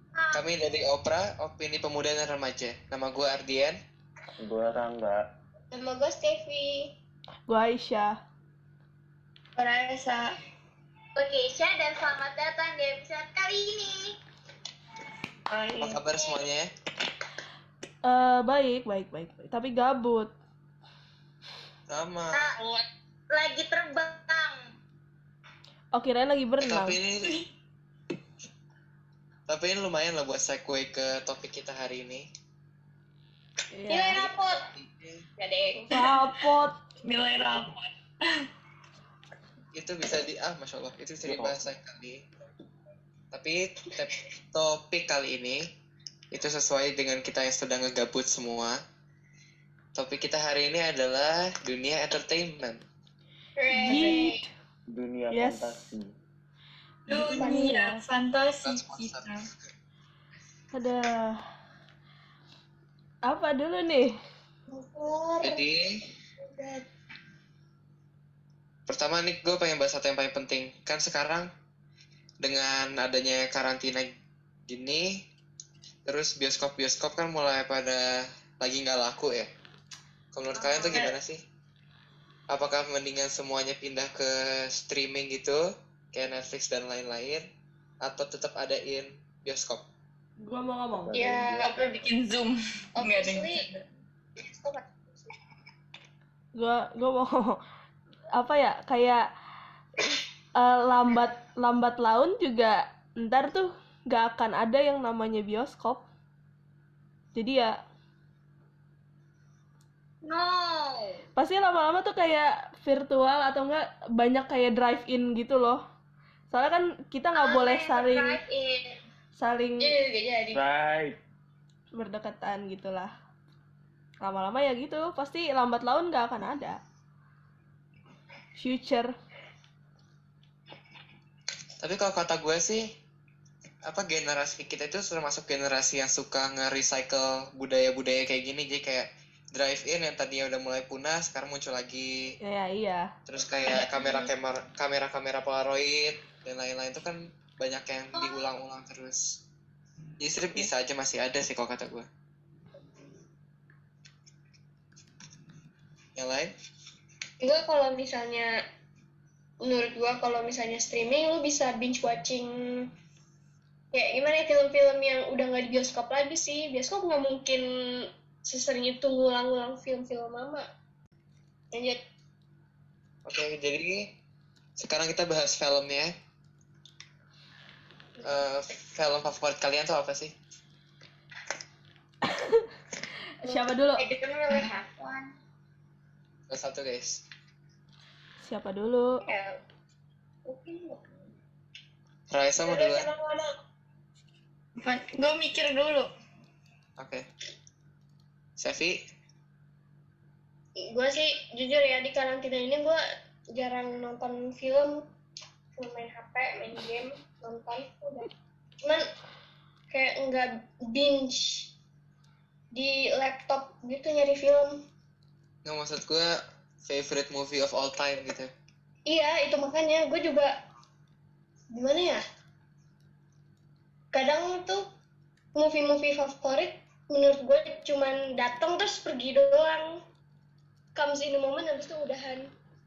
kami dari Opra, Opini Pemuda dan Remaja. Nama gue Ardian. Gue Rangga. Nama gue Stevie. Gue Aisyah. Gue Raisa. Gue Keisha dan selamat datang di episode kali ini. Apa kabar semuanya? Eh baik, baik, baik, baik. Tapi gabut. Sama. Nah, lagi terbang. Oh, kirain lagi Eh, berenang. Tapi ini tapi ini lumayan lah buat segue ke topik kita hari ini. Ya. Nilai Iya. rapot. Gak deh. Rapot. Nilai rapor. Itu bisa di ah masya Allah itu bisa dibahas lain kali. Tapi tep- topik kali ini itu sesuai dengan kita yang sedang ngegabut semua. Topik kita hari ini adalah dunia entertainment. Iya. Hooray. Yeet. Dunia Yes. fantasi. Iya. Dunia fantasi Trans- kita. Ada apa dulu nih? Jadi Iya. pertama nih gue pengen bahas satu yang paling penting kan sekarang dengan adanya karantina gini terus bioskop bioskop kan mulai pada lagi nggak laku ya kalau menurut kalian tuh gimana sih apakah mendingan semuanya pindah ke streaming gitu kayak Netflix dan lain-lain atau tetap adain bioskop Gua mau ngomong. Gak Iya, perlu bikin zoom. Enggak ada yang Obviously. bercanda. Gua gua mau ngomong. apa ya? Kayak eh, lambat lambat laun juga ntar tuh gak akan ada yang namanya bioskop. Jadi ya No. pasti lama-lama tuh kayak virtual atau enggak banyak kayak drive in gitu loh soalnya kan kita Ah, nggak boleh saling Drive in. saling Ah, Iya, gak jadi. Right. berdekatan gitulah lama-lama ya gitu pasti lambat laun nggak akan ada future Tapi kalau kata gue sih, apa generasi kita itu termasuk generasi yang suka nge-recycle budaya-budaya kayak gini, jadi kayak drive-in yang tadinya udah mulai punah, sekarang muncul lagi. ya iya Terus kayak kamera-kamera kamera-kamera Polaroid dan lain-lain itu kan banyak yang diulang-ulang terus. Jadi sebenarnya bisa aja masih ada sih kalau kata gue. Yang lain? Gue kalau misalnya menurut gua kalau misalnya streaming lu bisa binge watching kayak gimana ya, film-film yang udah nggak di bioskop lagi sih bioskop nggak mungkin sesering itu ngulang-ngulang film-film lama lanjut Oke, jadi sekarang kita bahas filmnya. Eh, film favorit kalian tuh apa sih? siapa Oh. dulu Eh, I don't really have one. Nomor satu guys. siapa dulu Ya, Mungkin Raisa mau duluan. Oke. Gue mikir dulu. Sevi, gue sih jujur ya di karantina ini gue jarang nonton film cuma main hp main game nonton udah cuman kayak nggak binge di laptop gitu nyari film nggak maksud gue favorite movie of all time gitu. iya itu makanya gue juga gimana ya kadang tuh movie-movie favorit menurut gue cuman datang terus pergi doang comes in the moment habis itu udahan